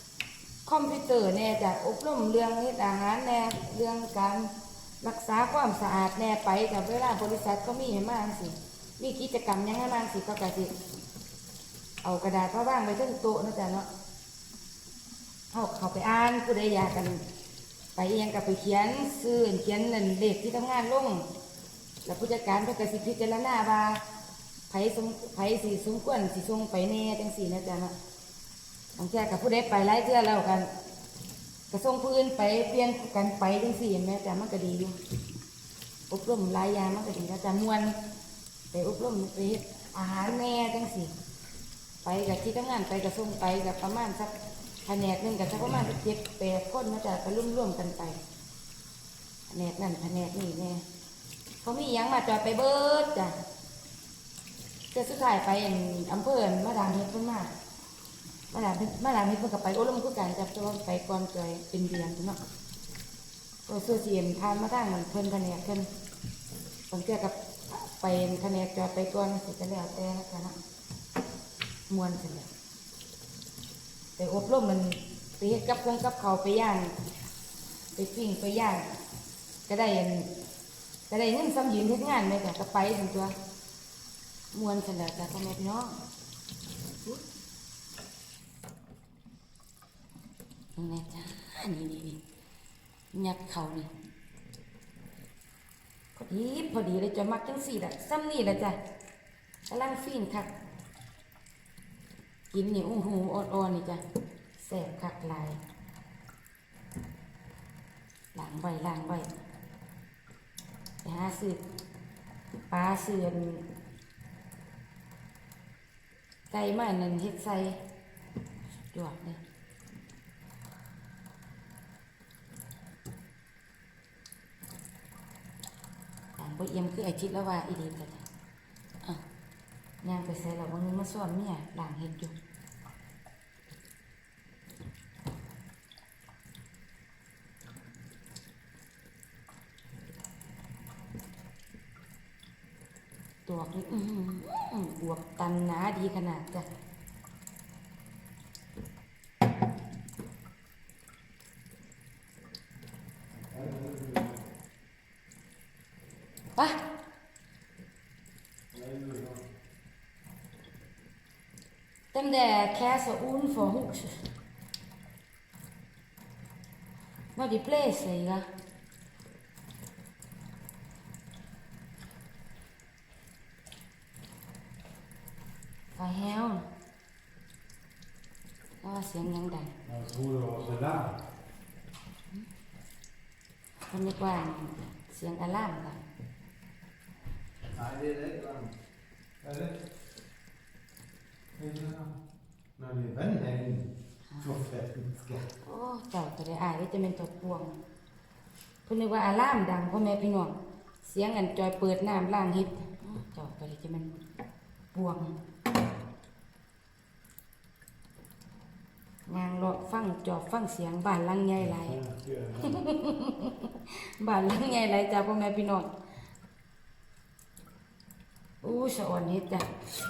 คอมพิวเตอร์แน่จะอบรมเรื่องเฮ็ดอาหารแน่เรื่องการรักษาความสะอาดแน่ไปกับเวลาบริษัทก็มีให้มาจังสิ มีกิจกรรมยังให้มางสิก็กะสิ เอากระดาษมาว่างไว้ที่โต๊ะนะจ๊ะเนาะเขาเขาไปอ่านผู้ใดอยากกัน ไปเองกับไปเขียนซื้อเขียนนั่นเลขที่ทำงานลง แล้วผู้จัดการเพิ่นก็สิพิจารณาว่าไผสมไผสิสมควรสิส่งไปแน่จังซี่นะจ๊ะเนาะบางแก่กับผู้ใดไปหลายเทื่อแล้วกันก็ส่งผู้นไปเปลี่ยนกันไปจังซี่เห็นไหมจ๊ะมันก็ดีอยู่อบรมหลายอย่างมันก็ดีนะจ๊ะมวน ไปอบรมไปเฮ็ดอาหารแน่จังซี่ไปกับที่ทำงานไปกับส่งไปกับประมาณสักแผนกหนึ่งกับสักประมาณเจ็ดแปดคนนะจ๊ะก็ร่วมร่วมๆกันไปแผนกนั่นแผนกนี่แน่เขามียังมาจอยไปเบิดจ้ะเซแต่สุดท้ายไปอำเภอมาดามเฮ็ดเพิ่นมามาดามมาดามเฮ็ดเพิ่นก็ไปโอ้ลมคือกันจับตัวไปก่อนจอยเป็นเดือนพุ่นเนาะก็เสื้อเสียนทานมาทางนั้นเพิ่นคะแนนเพิ่นบางเทื่อกับ ไปคะแนนจอยไปก่อนสิจะแล้วแต่กันนะมวนซั่นแหละไปอบรมมันไปเฮ็ดกับคงกับเขาไปย่างไปปิ้งไปย่างก็ได้อันก็ได้เงินซ้ำยืนเฮ็ดงานแม่ก็ก็ไปถึงตัวมวนกันแล้วจ้ะพ่อแม่พี่น้องนี้จ้านี่นี่นี่ยัดเขานี่ พอดีพอดีเลยจะมักจังสี่ละซ้ำนี่ละจ้ะกำลังฟีนคักกินนี่อู้หูอ่อนๆนี่จ้ะแสบคักลายล้างใบล้างใบไปหาซื้อปลาเสือนไก่มาหนึ่งเฮ็ดใส่จวดเลยต่าง บ่เอี่ยมคือไอทิดแล้วว่าอีดีแต่อะย่างไปใส่แล้ววันนึงมาซ่อนเมียล้างเฮ็ดอยู่ตัวนี่อื้อหือบวบตันหนาดีขนาดจ้ะ ไป Den der kasse udenfor huset. Når de blæser, ikke? Fra haven. Der var เสียงยังดัง Jag tror det var sådär. คนนึกว่าเสียงอะลามดัง Nej, det är rätt varmt. Är det? Är det varmt? Men vi vänner in. Så fett ska. โอ้เจ้าก็ได้อายว่าจะเป็นตัวพวงเพิ่นนึกว่าอะลามดังพ่อแม่พี่น้องเสียงอันจอยเปิดน้ำล้างเฮ็ดโอ้เจ้าก็ได้จะเป็นพวงงางเลาะฟังจอบฟังเสียงบ้านหลังใหญ่หลายบ้านหลังใหญ่หลายจ้าพ่อแม่พี่น้องอู้สะอ่อนเฮ็ดจ้ะ